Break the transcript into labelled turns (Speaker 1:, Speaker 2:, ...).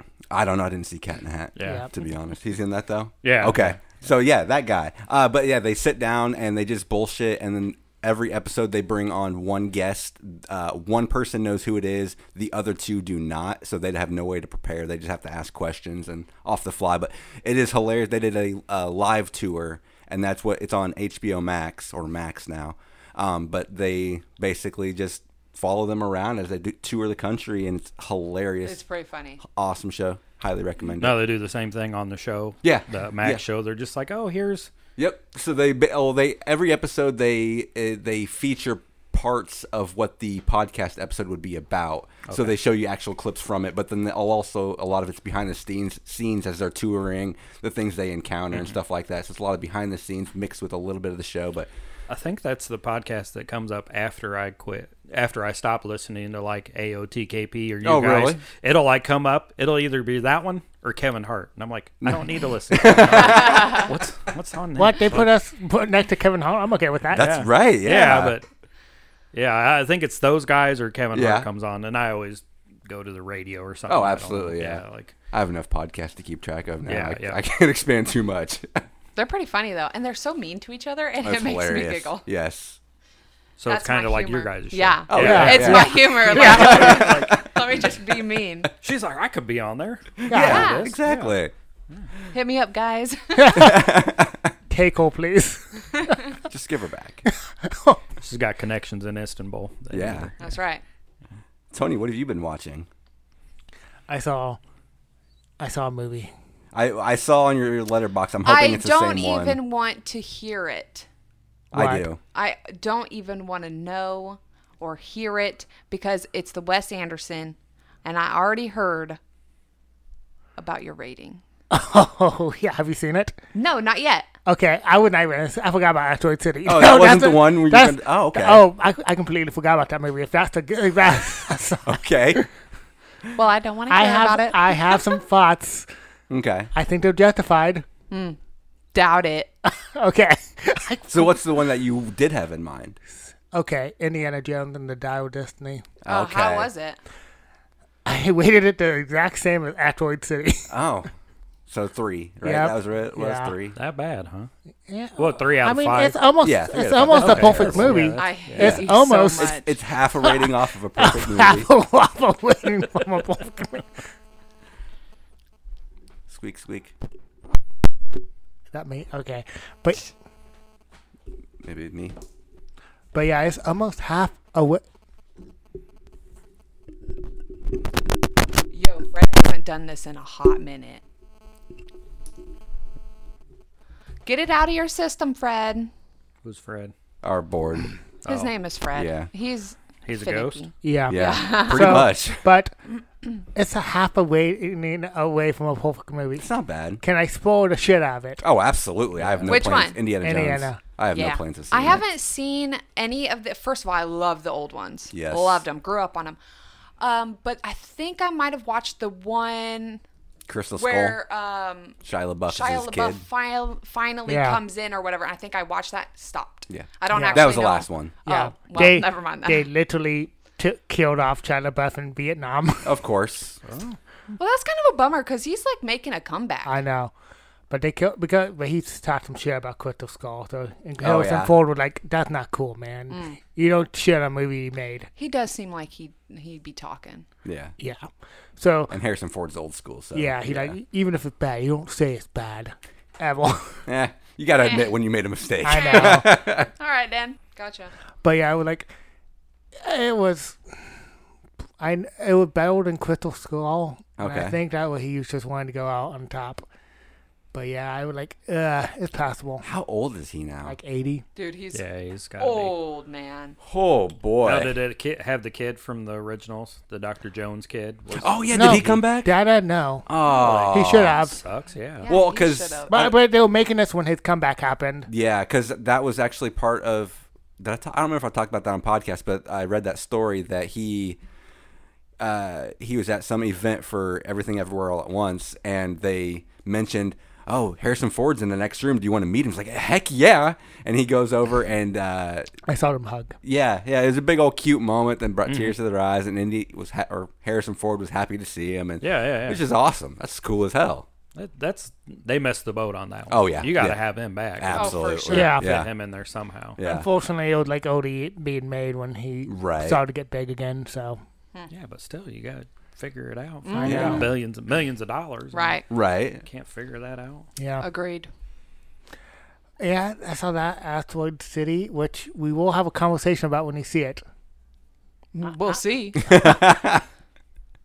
Speaker 1: I don't know. I didn't see Cat in the Hat.
Speaker 2: Yeah. Yep.
Speaker 1: To be honest, he's in that though.
Speaker 2: Yeah.
Speaker 1: Okay. So yeah, that guy. Uh, but yeah, they sit down and they just bullshit, and then every episode they bring on one guest. Uh, one person knows who it is, the other two do not, so they'd have no way to prepare. They just have to ask questions and off the fly. But it is hilarious. They did a, a live tour, and that's what it's on HBO Max or Max now. Um, but they basically just follow them around as they do, tour the country, and it's hilarious
Speaker 3: It's pretty funny.
Speaker 1: awesome show. Highly recommend it.
Speaker 2: No, they do the same thing on the show.
Speaker 1: Yeah.
Speaker 2: The Max
Speaker 1: Yeah.
Speaker 2: show. They're just like, oh, here's
Speaker 1: Yep. So they ba- oh they every episode they uh, they feature parts of what the podcast episode would be about. So they show you actual clips from it, but then they'll also a lot of it's behind the scenes scenes as they're touring, the things they encounter and stuff like that. So it's a lot of behind the scenes mixed with a little bit of the show, but
Speaker 2: I think that's the podcast that comes up after I quit, after I stop listening to like AOTKP or you
Speaker 1: Oh,
Speaker 2: guys.
Speaker 1: really?
Speaker 2: It'll like come up. It'll either be that one or Kevin Hart, and I'm like, I don't need to listen. to Kevin Hart. what's what's on there?
Speaker 4: What they put us put next to Kevin Hart. I'm okay with that.
Speaker 1: that's right. Yeah.
Speaker 2: Yeah, but yeah, I think it's those guys or Kevin
Speaker 1: Yeah.
Speaker 2: Hart comes on, and I always go to the radio or something.
Speaker 1: Oh,
Speaker 2: I don't
Speaker 1: absolutely,
Speaker 2: know.
Speaker 1: yeah.
Speaker 2: like
Speaker 1: I have enough podcasts to keep track of now.
Speaker 2: Yeah,
Speaker 1: I,
Speaker 2: yeah.
Speaker 1: I can't expand too much.
Speaker 3: They're pretty funny though, and they're so mean to each other, and
Speaker 1: That's
Speaker 3: it makes
Speaker 1: hilarious.
Speaker 3: me giggle.
Speaker 1: Yes.
Speaker 2: so
Speaker 3: That's
Speaker 2: it's kind
Speaker 3: my
Speaker 2: of like your
Speaker 3: humor.
Speaker 2: guys' show.
Speaker 3: Yeah.
Speaker 1: Oh,
Speaker 2: yeah.
Speaker 1: yeah.
Speaker 3: It's my humor. Like, let me just be mean.
Speaker 2: She's like, I could be on there.
Speaker 3: Yeah.
Speaker 1: Exactly.
Speaker 3: Hit me up, guys.
Speaker 4: Keiko, please.
Speaker 1: Just give her back.
Speaker 2: She's got connections in Istanbul.
Speaker 1: yeah.
Speaker 3: That's right.
Speaker 1: Tony, what have you been watching?
Speaker 4: I saw, I saw a movie.
Speaker 1: I I saw on your letterbox. I'm hoping
Speaker 3: I
Speaker 1: it's the
Speaker 3: don't
Speaker 1: same one.
Speaker 3: even want to hear it.
Speaker 1: I
Speaker 4: Right.
Speaker 1: do.
Speaker 3: I don't even want to know or hear it because it's the Wes Anderson, and I already heard about your rating.
Speaker 4: Oh yeah, have you seen it?
Speaker 3: No, not yet.
Speaker 4: Okay, I would not even. I forgot about Asteroid City.
Speaker 1: Oh, that wasn't
Speaker 4: that's
Speaker 1: the one where you
Speaker 4: that's-
Speaker 1: can- oh, okay.
Speaker 4: Oh, I, I completely forgot about that movie. If that's the if that's,
Speaker 1: Okay.
Speaker 3: Well, I don't want to hear
Speaker 4: I have
Speaker 3: about it.
Speaker 4: I have some thoughts.
Speaker 1: Okay.
Speaker 4: I think they're justified.
Speaker 3: Doubt it.
Speaker 4: Okay,
Speaker 1: So what's the one that you did have in mind?
Speaker 4: okay. Indiana Jones and the Dial of Destiny.
Speaker 3: Oh,
Speaker 1: okay.
Speaker 3: how was it?
Speaker 4: I rated it the exact same as Asteroid City.
Speaker 1: Oh. So three, right?
Speaker 4: Yep.
Speaker 1: That was re- was
Speaker 4: Yeah.
Speaker 1: three.
Speaker 2: That bad, huh?
Speaker 4: yeah.
Speaker 2: Well, three out
Speaker 4: I
Speaker 2: of
Speaker 4: mean,
Speaker 2: five.
Speaker 4: it's almost
Speaker 1: Yeah, three out
Speaker 4: it's
Speaker 1: of five.
Speaker 4: almost
Speaker 2: Okay,
Speaker 4: a perfect
Speaker 2: that's- yeah,
Speaker 4: movie.
Speaker 2: that's-
Speaker 3: I hate
Speaker 4: It's
Speaker 3: you
Speaker 4: almost-
Speaker 3: so
Speaker 4: It's-
Speaker 3: much.
Speaker 1: It's half a rating off of a perfect movie.
Speaker 4: Apple waffle waiting from a volcano.
Speaker 1: Squeak squeak.
Speaker 4: Is that me? Okay, but
Speaker 1: Maybe me.
Speaker 4: but yeah, it's almost half a. Wi-
Speaker 3: Yo, Fred hasn't done this in a hot minute. Get it out of your system, Fred.
Speaker 2: Who's Fred?
Speaker 1: Our board.
Speaker 3: His name is Fred.
Speaker 1: Oh, Yeah.
Speaker 3: He's
Speaker 2: He's a
Speaker 3: finicky.
Speaker 2: ghost?
Speaker 4: yeah.
Speaker 1: Yeah. Pretty
Speaker 4: So-
Speaker 1: much.
Speaker 4: But it's a half a waiting away from a perfect movie.
Speaker 1: It's not bad.
Speaker 4: Can I spoil the shit out of it?
Speaker 1: Oh, absolutely. I have no
Speaker 3: Which
Speaker 1: plans.
Speaker 3: one?
Speaker 1: Indiana Jones.
Speaker 4: Indiana.
Speaker 1: I have
Speaker 3: yeah.
Speaker 1: no plans
Speaker 3: I
Speaker 1: of seeing it.
Speaker 3: haven't seen any of the. First of all, I love the old ones.
Speaker 1: Yes.
Speaker 3: Loved them. Grew up on them. Um, but I think I might have watched the one
Speaker 1: Crystal Skull.
Speaker 3: where um,
Speaker 1: Shia LaBeouf is
Speaker 3: Shia
Speaker 1: his
Speaker 3: LaBeouf
Speaker 1: kid.
Speaker 3: fi- finally
Speaker 4: Yeah.
Speaker 3: comes in or whatever. I think I watched that. Stopped.
Speaker 1: Yeah.
Speaker 3: I don't
Speaker 4: Yeah.
Speaker 3: actually.
Speaker 1: That was the
Speaker 3: know.
Speaker 1: last one.
Speaker 4: Yeah.
Speaker 3: Oh, well,
Speaker 4: they,
Speaker 3: never mind that.
Speaker 4: They literally took, killed off China Buff in Vietnam.
Speaker 1: Of course. Oh,
Speaker 4: Uh,
Speaker 3: well, that's kind of a bummer because he's like making a comeback.
Speaker 4: I know. But they killed because but he's talked some shit about Crystal Skull, so and
Speaker 1: Oh,
Speaker 4: Harrison
Speaker 1: yeah.
Speaker 4: Ford was like, "That's not cool, man. You don't shit on a movie he made."
Speaker 3: He does seem like he he'd be talking.
Speaker 1: Yeah.
Speaker 4: Yeah, so
Speaker 1: And Harrison Ford's old school, so
Speaker 4: yeah, he like "E-, even if it's bad, you don't say it's bad ever.
Speaker 1: Eh, you gotta admit when you made a mistake.
Speaker 4: I know.
Speaker 3: All right, Dan. Gotcha.
Speaker 4: But yeah, I was like, it was, I it was better than Crystal Skull. and I
Speaker 1: Okay.
Speaker 4: think that was he was just wanting to go out on top. But yeah, I was like, uh, it's possible.
Speaker 1: How old is he now?
Speaker 4: Like eighty.
Speaker 3: Dude, he's
Speaker 2: Yeah, he's got. Oh,
Speaker 3: old, man.
Speaker 1: oh boy.
Speaker 2: now, did it ki- have the kid from the originals, the Dr. Jones kid? Was,
Speaker 1: oh yeah,
Speaker 4: No.
Speaker 1: did he come back?
Speaker 4: Dada, no,
Speaker 1: oh.
Speaker 4: he should have.
Speaker 2: sucks. Yeah.
Speaker 3: Yeah,
Speaker 1: Well,
Speaker 3: he
Speaker 1: 'cause-
Speaker 3: should've.
Speaker 4: But, but they were making this when his comeback happened.
Speaker 1: Yeah, because that was actually part of. Did I, ta- I don't remember if I talked about that on podcast, but I read that story that he, uh, he was at some event for Everything Everywhere All at Once, and they mentioned, "Oh, Harrison Ford's in the next room. Do you want to meet him?" He's like, "Heck yeah!" And he goes over and uh,
Speaker 4: I saw them hug.
Speaker 1: yeah, yeah, it was a big old cute moment that brought tears to their eyes, and Indy was ha- or Harrison Ford was happy to see him, and
Speaker 2: Yeah, yeah, yeah.
Speaker 1: which is awesome. That's cool as
Speaker 3: Oh,
Speaker 1: hell.
Speaker 2: That- that's they missed the boat on that one.
Speaker 1: Oh, yeah,
Speaker 2: you got to
Speaker 1: yeah.
Speaker 2: have him back.
Speaker 1: Absolutely.
Speaker 3: sure.
Speaker 4: Yeah.
Speaker 2: Get
Speaker 1: yeah,
Speaker 2: him in there somehow.
Speaker 1: yeah.
Speaker 4: Unfortunately, it was like Odie being made when he
Speaker 1: Right.
Speaker 4: started to get big again. So
Speaker 2: Yeah, but still, you got to figure it out.
Speaker 4: I
Speaker 2: Find
Speaker 4: know.
Speaker 2: out billions and millions of dollars. and
Speaker 3: Right.
Speaker 1: Right.
Speaker 2: you Can't figure that out.
Speaker 4: yeah,
Speaker 3: Agreed.
Speaker 4: yeah, I saw that Asteroid City, which we will have a conversation about when you see it.
Speaker 3: We'll see.